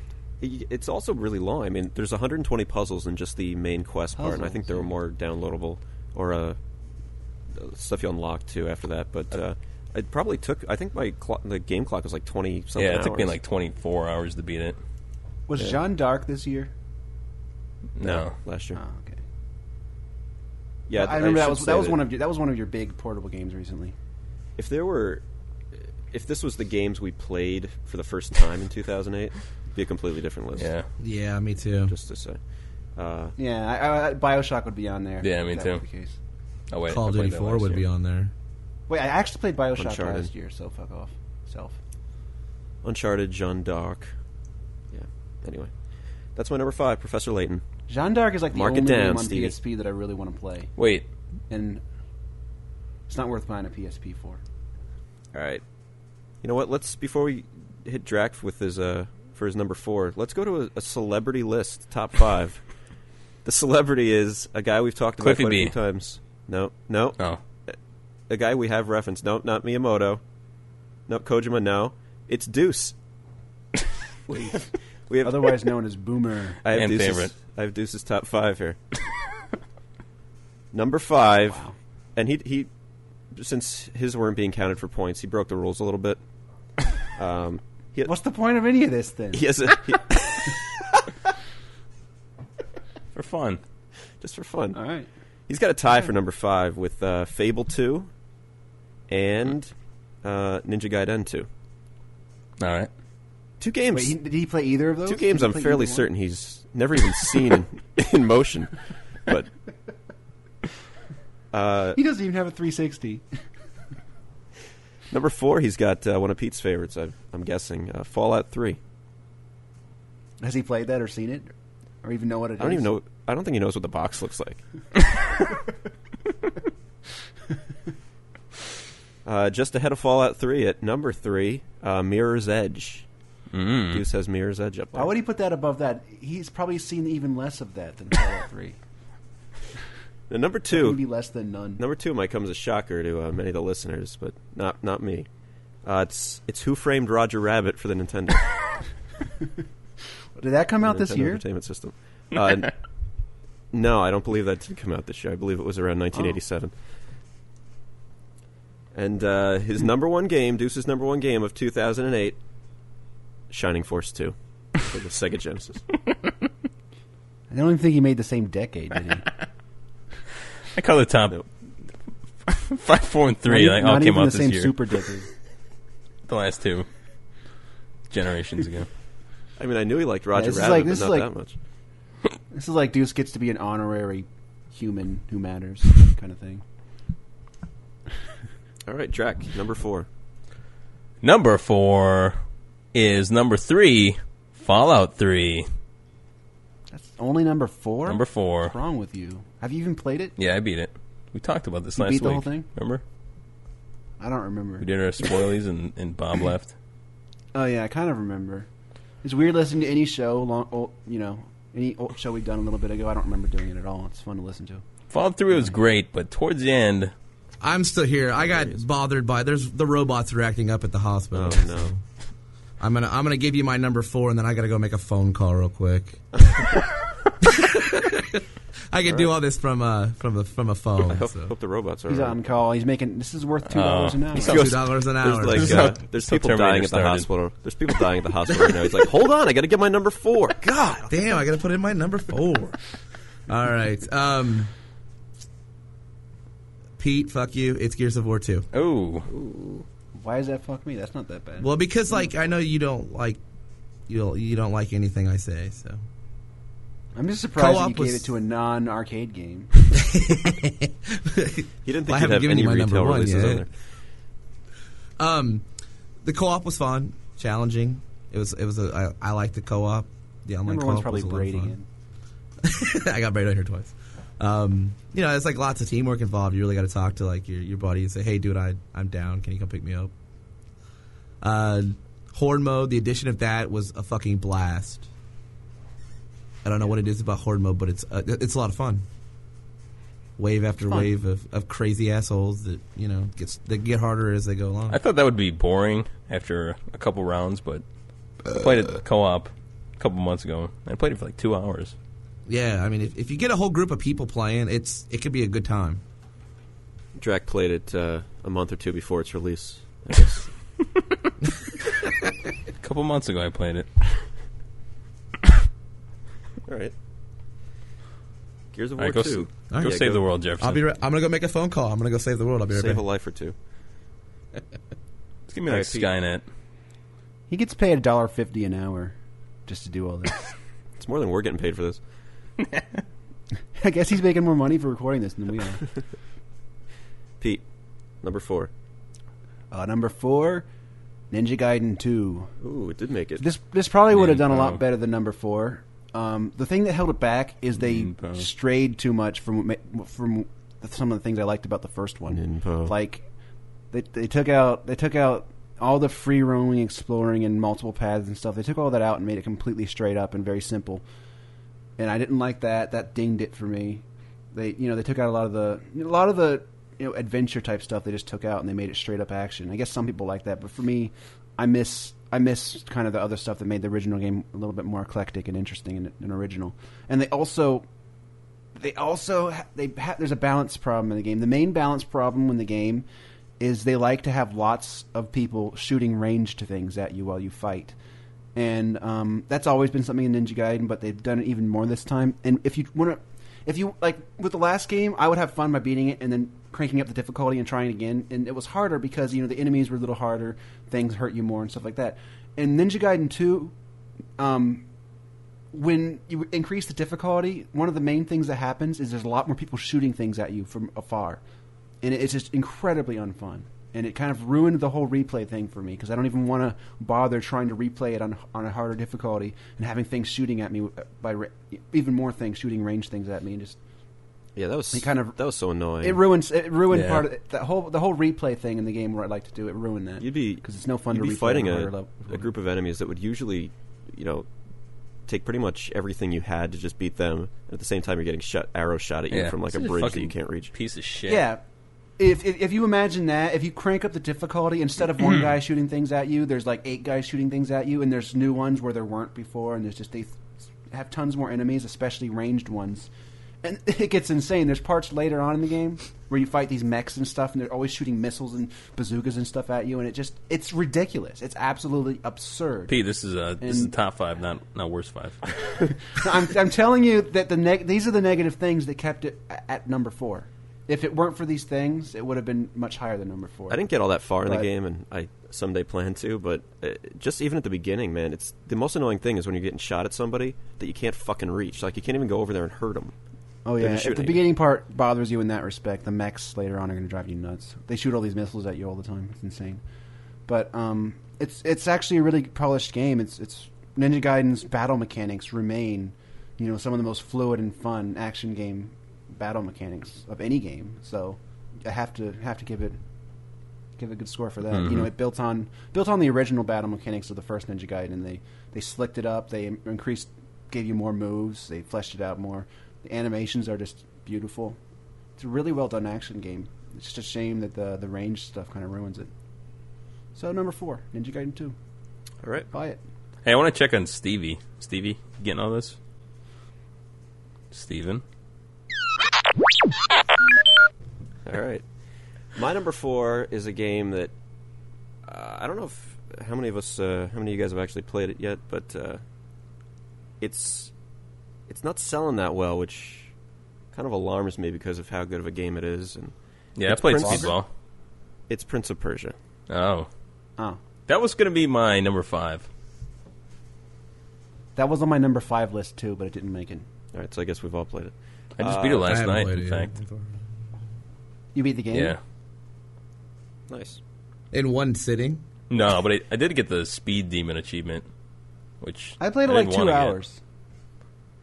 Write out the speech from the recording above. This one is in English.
It- It's also really long. I mean, there's 120 puzzles in just the main quest part, and I think there were more downloadable or uh, uh, stuff you unlock too after that. But uh, it probably took. I think my clock, the game clock was like 20 something. yeah. It took me hours. like 24 hours to beat it. Was Jeanne d'Arc this year? No, last year. Oh, okay. yeah, I remember that should was say that was one of your, that was one of your big portable games recently. If there were, if this was the games we played for the first time in 2008, it'd be a completely different list. yeah. yeah, me too. just to say. Uh, Yeah, I, I, Bioshock would be on there. Yeah, if me that too. were the case. Oh wait, Call I of played Duty that 4 last would year. be on there. Wait, I actually played Bioshock Uncharted. last year, so fuck off. Self. Uncharted, Jeanne d'Arc. Yeah. Anyway, that's my number five, Professor Layton. Jeanne d'Arc is like the Mark it only down, game on Stevie. PSP that I really want to play, Wait, and it's not worth buying a PSP for. All right. You know what? Let's before we hit Drac with his uh for for his number four. Let's go to a, a celebrity list top five. the celebrity is a guy we've talked about Cliffy quite B. a few times. No, no, Oh, a guy we have referenced. Nope, not Miyamoto. Nope, Kojima. No, it's Deuce. we have. Otherwise known as Boomer. I have And Deuce's, favorite. I have Deuce's top five here. Number five, Wow. and he he, since his weren't being counted for points, he broke the rules a little bit. Um, he, What's the point of any of this then? he has a he, for fun. just for fun. All right. He's got a tie for number five with uh, Fable Two and uh, Ninja Gaiden Two. All right. Two games. Wait, he, did he play either of those? two games. Did he I'm play fairly either one? certain he's never even seen in, in motion, but He doesn't even have a 360. Number four, he's got uh, one of Pete's favorites. i I'm guessing uh, Fallout Three. Has he played that or seen it? Or even know what it is? I don't even know. I don't think he knows what the box looks like. uh, just ahead of Fallout Three at number three, uh, Mirror's Edge. Mm. Deuce has Mirror's Edge up there. Why would he put that above that? He's probably seen even less of that than Fallout 3. And number Maybe two, less than none. number two might come as a shocker to uh, many of the listeners, but not not me. Uh, it's it's Who Framed Roger Rabbit for the Nintendo. Did that come out this Nintendo year? Entertainment System. Uh, n- no, I don't believe that did come out this year. I believe it was around Oh. 1987. And uh, his number one game, Deuce's number one game of 2008, Shining Force 2 for the Sega Genesis. I don't even think he made the same decade, did he? I call the top Nope. five, four, and three. Not like even, all not came even out the this same year. super decade. the last two generations ago. I mean, I knew he liked Roger this is Rabbit, like- but this is not like- that much. This is like Deuce gets to be an honorary human who matters kind of thing. All right, track number four. Number four is number three, Fallout Three. That's only number four? Number four. What's wrong with you? Have you even played it? Yeah, I beat it. We talked about this You last beat the week. whole thing? Remember? I don't remember. We did our spoilies and, and Bob left. Oh yeah, I kind of remember. It's weird listening to any show, long, old, you know, any old show we've done a little bit ago. I don't remember doing it at all. It's fun to listen to. Fallout Three was great, but towards the end, I'm still here. I got bothered by there's the robots are acting up at the hospital. Oh, no. so I'm gonna I'm gonna give you my number four, and then I gotta go make a phone call real quick. I could do all this from uh from a from a phone. Hope, so. hope the robots are He's right. on call. He's making. This is worth two Uh, dollars an hour. he's Two dollars an There's, hour. like, This is uh, how- there's how people Terminator dying at the started. hospital. There's people dying at the hospital right now. He's like, hold on, I got to get my number four. God. Damn, I gotta put in my number four. All right. Um Pete, fuck you. It's Gears of War 2. oh, Why is that fuck me? That's not that bad. Well, because like I know you don't like you don't, you don't like anything I say, so I'm just surprised that Co-op you was- gave it to a non-arcade game. He didn't Well, I think haven't he'd have given any you my number retail one releases yet. on there. um the co-op was fun, challenging. It was it was a I, I liked the co-op. The online Number one's co-op probably was a lot of braiding fun. it. I got buried on here twice. Um, you know, it's like lots of teamwork involved. You really got to talk to like your your buddy and say, "Hey, dude, I I'm down. Can you come pick me up?" Uh, Horde mode. The addition of that was a fucking blast. I don't know what it is about Horde mode, but it's uh, it's a lot of fun. Wave after fun. wave of, of crazy assholes that you know gets that get harder as they go along. I thought that would be boring after a couple rounds, but I played it co-op a couple months ago. I played it for like two hours. yeah, I mean, if, if you get a whole group of people playing, it's it could be a good time. Drac played it uh, a month or two before its release. I guess. A couple months ago, I played it. All right. Gears of All War right, go, s- Two. go right. Yeah, save the world, Jefferson. I'll be. Re- I'm gonna go make a phone call. I'm gonna go save the world. I'll be right Save back. a life or two. Just give me like All right, Pete. Skynet. He gets paid a dollar fifty an hour just to do all this. It's more than we're getting paid for this. I guess he's making more money for recording this than we are. Pete, number four. Uh, number four, Ninja Gaiden Two. Ooh, it did make it. This this probably would have done a Ninpo. lot better than number four. Um, the thing that held it back is they Ninpo. strayed too much from ma- from some of the things I liked about the first one. Ninpo. Like they they took out they took out all the free roaming, exploring, and multiple paths and stuff. They took all that out and made it completely straight up and very simple. And I didn't like that. That dinged it for me. They, you know, they took out a lot of the a lot of the you know adventure type stuff. They just took out and they made it straight up action. I guess some people like that, but for me, I miss I miss kind of the other stuff that made the original game a little bit more eclectic and interesting and, and original. And they also they also ha- they ha- there's a balance problem in the game. The main balance problem in the game is they like to have lots of people shooting ranged things at you while you fight, and um, that's always been something in Ninja Gaiden, but they've done it even more this time. And if you want to, if you like with the last game, I would have fun by beating it and then cranking up the difficulty and trying again, and it was harder because you know the enemies were a little harder, things hurt you more and stuff like that. In Ninja Gaiden Two, um, when you increase the difficulty, one of the main things that happens is there's a lot more people shooting things at you from afar, and it's just incredibly unfun. And it kind of ruined the whole replay thing for me because I don't even want to bother trying to replay it on on a harder difficulty and having things shooting at me uh, by ra- even more things shooting range things at me and just Yeah, that was They kind of- that was so annoying. it ruins it ruined Yeah. part of it, that whole the whole replay thing in the game where I like to do it ruined that you'd be because it's no fun you'd to be replay fighting on a, harder level. a group of enemies that would usually, you know, take pretty much everything you had to just beat them. And at the same time, you're getting shot arrow shot at you Yeah. from like a Such bridge that fucking you can't reach. Piece of shit. Yeah. If, if, if you imagine that, if you crank up the difficulty, instead of one guy shooting things at you, there's like eight guys shooting things at you, and there's new ones where there weren't before, and there's just they th- have tons more enemies, especially ranged ones, and it gets insane. There's parts later on in the game where you fight these mechs and stuff, and they're always shooting missiles and bazookas and stuff at you, and it just it's ridiculous. It's absolutely absurd. P, this is a this is And- top five, not not worst five. I'm, I'm telling you that the neg- these are the negative things that kept it a- at number four. If it weren't for these things, it would have been much higher than number four. I didn't get all that far in the But- game, and I someday plan to. But uh, just even at the beginning, man, it's the most annoying thing is when you're getting shot at somebody that you can't fucking reach. Like you can't even go over there and hurt them. Oh They're yeah, just if the shooting. beginning part bothers you in that respect, the mechs later on are going to drive you nuts. They shoot all these missiles at you all the time. It's insane. But um, it's it's actually a really polished game. It's it's Ninja Gaiden's battle mechanics remain, you know, some of the most fluid and fun action game battle mechanics of any game. So I have to have to give it give it a good score for that. Mm-hmm. You know, it built on built on the original battle mechanics of the first Ninja Gaiden. and They they slicked it up. They increased, gave you more moves. They fleshed it out more. The animations are just beautiful. It's a really well done action game. It's just a shame that the the range stuff kind of ruins it. So number four, Ninja Gaiden Two. All right, Buy it. Hey, I want to check on Stevie. Stevie, you getting all this? Steven? all right. My number four is a game that uh, I don't know if how many of us, uh, how many of you guys have actually played it yet, but uh, it's it's not selling that well, which kind of alarms me because of how good of a game it is and Yeah, It's I played Prince. speedball. it's Prince of Persia. Oh, Oh, that was going to be my number five. that was on my number five list too, but it didn't make it. All right, so I guess we've all played it. I just Uh, beat it I last haven't night. played In it fact, yet. You beat the game. yeah. Nice. in one sitting. No, but I, I did get the speed demon achievement, which I played it like didn't two wanna get. hours.